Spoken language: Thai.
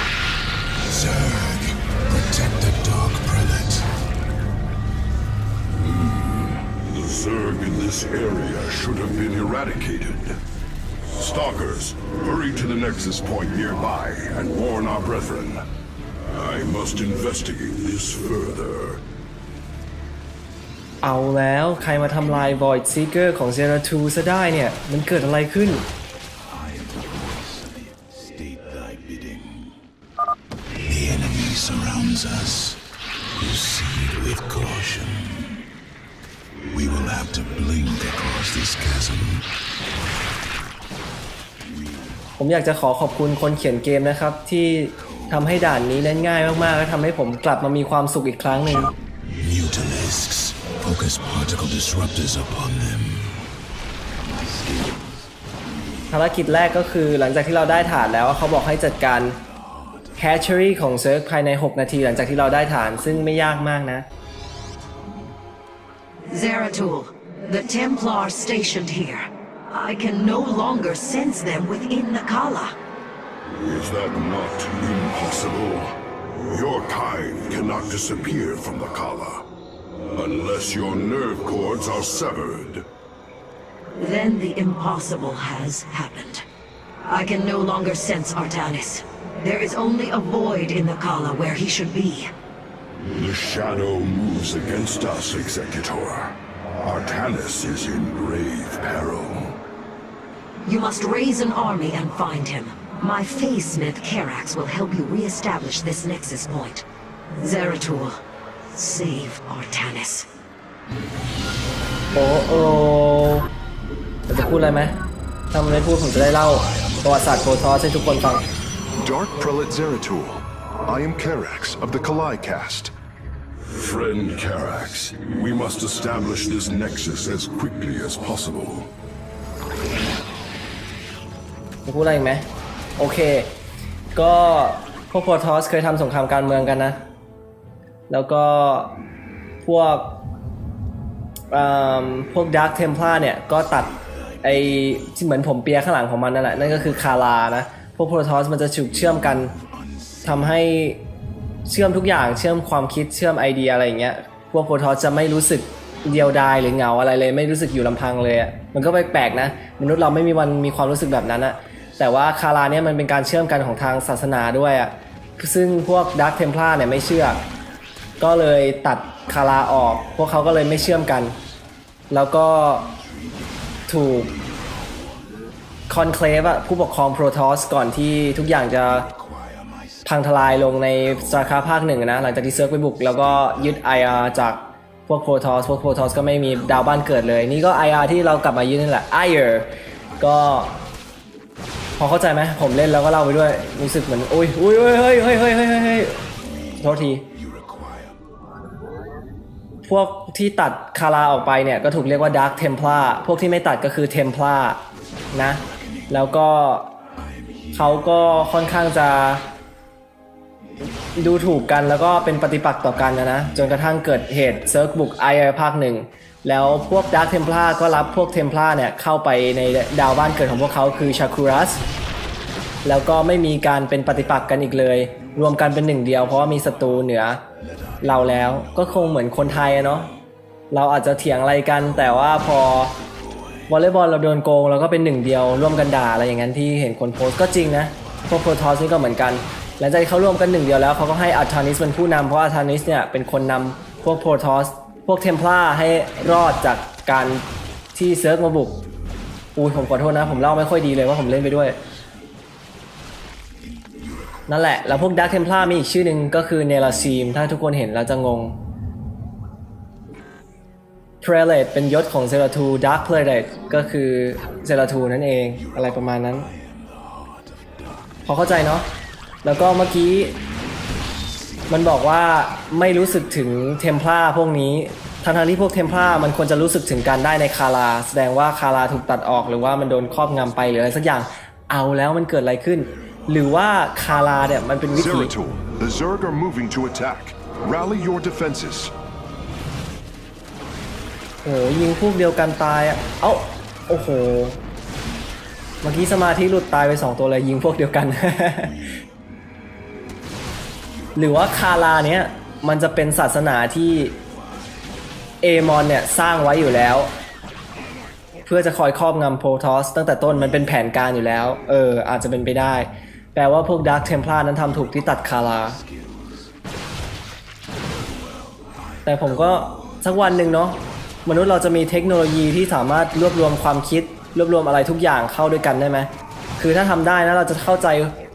Zerg, protect the Dark Prelate. Hmm. The Zerg in this area should have been eradicated. Stalkers, hurry to the Nexus point nearby and warn our brethren. I must investigate this further. เอาแล้วใครมาทำลาย Void Seeker ของ Zera 2ซะได้เนี่ย มันเกิดอะไรขึ้น State thy bidding. The enemy surrounds us. Proceed with caution. We will have to blink across this chasm. ผมอยากจะขอขอบคุณคนเขียนเกมนะครับ ที่ทำให้ด่านนี้เล่นง่ายมากๆ และทำให้ผมกลับมามีความสุขอีกครั้งหนึ่ง Mutalisks. Focus particle disruptors upon them. ภารกิจแรกก็คือหลังจากที่เราได้ฐานแล้วเขาบอกให้จัดการ Hatchery ของเซิร์ฟภายใน 6 นาทีหลังจากที่เราได้ฐานซึ่งไม่ยากมากนะ Zeratul, the Templar stationed here. I can no longer sense them within the Kala. Is that not impossible? Your kind cannot disappear from the Kala. Unless your nerve cords are severed. Then the impossible has happened. I can no longer sense Artanis. There is only a void in the Kala where he should be. The shadow moves against us, Executor. Artanis is in grave peril. You must raise an army and find him. My face smith Karax will help you re-establish this nexus point. Zeratul, save Artanis. โอ้โอเราจะพูดอะไรไหมถ้ามันไม่พูดผมจะได้เล่าประวัติศาสตร์โปรทอสให้ทุกคนฟัง Dark Prelate Zeratul. I am Karax of the Kalai Cast. Friend Karax, we must establish this nexus as quickly as possible. จะพูดอะไรอีกไหม โอเค ก็พวกโปรทอสเคยทำสงครามการเมืองกันนะ แล้วก็พวกพวกดาร์ t เทม p ล a r เนี่ยก็ตัดไอที่เหมือนผมเปียข้างหลังของมันนั่นแหละนั่นก็คือคารานะ พวกโปรทอสมันจะฉุกเชื่อมกันทำให้เชื่อมทุกอย่างเชื่อมความคิดเชื่อมไอเดียอะไรอย่างเงี้ยพวกโปรทอสจะไม่รู้สึกเดียวดายหรือเหงาอะไรเลย ไม่รู้สึกอยู่ลำพังเลยมันก็แปลกๆนะ มนุษย์เราไม่มีวันมีความรู้สึกแบบนั้นอะแต่ว่าคาราเนี่ยมันเป็นการเชื่อมกันของทางศาสนาด้วยอะซึ่งพวกดาร์ t เทม p ล a r เนี่ยไม่เชื่อ ก็เลยตัดคาราออก พวกเขาก็เลยไม่เชื่อมกัน แล้วก็ถูกคอนเคลฟอะผู้ปกครองโปรทอสก่อนที่ทุกอย่างจะพังทลายลงในสตาร์คาภาคหนึ่งนะ หลังจากที่เซิร์ฟไปบุก แล้วก็ยึด IR จากพวกโปรทอสพวกโปรทอสก็ไม่มีดาวบ้านเกิดเลย นี่ก็ IR ที่เรากลับมายึดนี่แหละ IR ก็พอเข้าใจไหมผมเล่นแล้วก็เล่าไปด้วย รู้สึกเหมือน อุ้ยอุ้ยเฮ้ยเฮ้ยเฮ้ยเฮ้ยเฮ้ยเฮ้ยโทษที วกที่ตัดคาราออกไปเนี่ยก็ถูกเรียกว่า Dark Templar พวกที่ไม่ตัดก็คือ Templar นะ แล้วก็เขาก็ค่อนข้างจะดูถูกกันแล้วก็เป็นปฏิปักษ์ต่อกันนะนะ จนกระทั่งเกิดเหตุเซิร์ฟบุกไอภาคหนึ่ง แล้วพวก Dark Templar ก็รับพวก Templar เนี่ยเข้าไปในดาวบ้านเกิดของพวกเขาคือชาคูรัส แล้วก็ไม่มีการเป็นปฏิปักษ์กันอีกเลย รวมกันเป็นหนึ่งเดียว เพราะว่ามีศัตรูเหนือ เราแล้วก็คงเหมือนคนไทยอะเนาะเราอาจจะเถียงอะไรกัน แต่ว่าพอวอลเลย์บอลเราโดนโกงเราก็เป็นหนึ่งเดียวร่วมกันด่าอะไรอย่างนั้นที่เห็นคนโพสต์ก็จริงนะพวกโปรทอสนี่ก็เหมือนกันหลังจากที่เขาร่วมกันหนึ่งเดียวแล้วเขาก็ให้อาร์ทานิสเป็นผู้นำเพราะอาร์ทานิสเนี่ยเป็นคนนำพวกโปรทอสพวกเทมพลาให้รอดจากการที่เซิร์ฟมาบุกอุ้ยผมขอโทษนะ ผมเล่าไม่ค่อยดีเลยว่าผมเล่นไปด้วย นั่นแหละ แล้วพวกดักเทมพลามีอีกชื่อหนึ่งก็คือเนลาซีม ถ้าทุกคนเห็นแล้วจะงง Prelate เป็นยศของเซราทู Dark Prelate ก็คือเซราทูนั่นเองอะไรประมาณนั้น พอเข้าใจเนาะแล้วก็เมื่อกี้ มันบอกว่าไม่รู้สึกถึงเทมพลาพวกนี้ทั้งที่พวกเทมพลามันควรจะรู้สึกถึงการได้ในคาราแสดงว่าคาราถูกตัดออกหรือว่ามันโดนครอบงำไปหรืออะไรสักอย่าง เอาแล้วมันเกิดอะไรขึ้น หรือว่าคาราเนี่ยมันเป็นวิธี Zeratul, the Zerg are moving to attack. Rally your defenses. โอ้โหยิงพวกเดียวกันตายอะ เอ้า โอ้โห เมื่อกี้สมาธิหลุดตายไปสองตัวเลยยิงพวกเดียวกัน หรือว่าคาราเนี้ยมันจะเป็นศาสนาที่เอมอนเนี่ยสร้างไว้อยู่แล้ว เพื่อจะคอยครอบงำโพทอสตั้งแต่ต้นมันเป็นแผนการอยู่แล้ว เออ อาจจะเป็นไปได้ แปลว่าพวกดาร์ k เทมพลานั้นทำถูกที่ตัดคารา แต่ผมก็สักวันหนึ่งเนาะมนุษย์เราจะมีเทคโนโลยีที่สามารถรวบรวมความคิด รวบรวมอะไรทุกอย่างเข้าด้วยกันได้ไหม คือถ้าทำได้นะเราจะเข้าใจ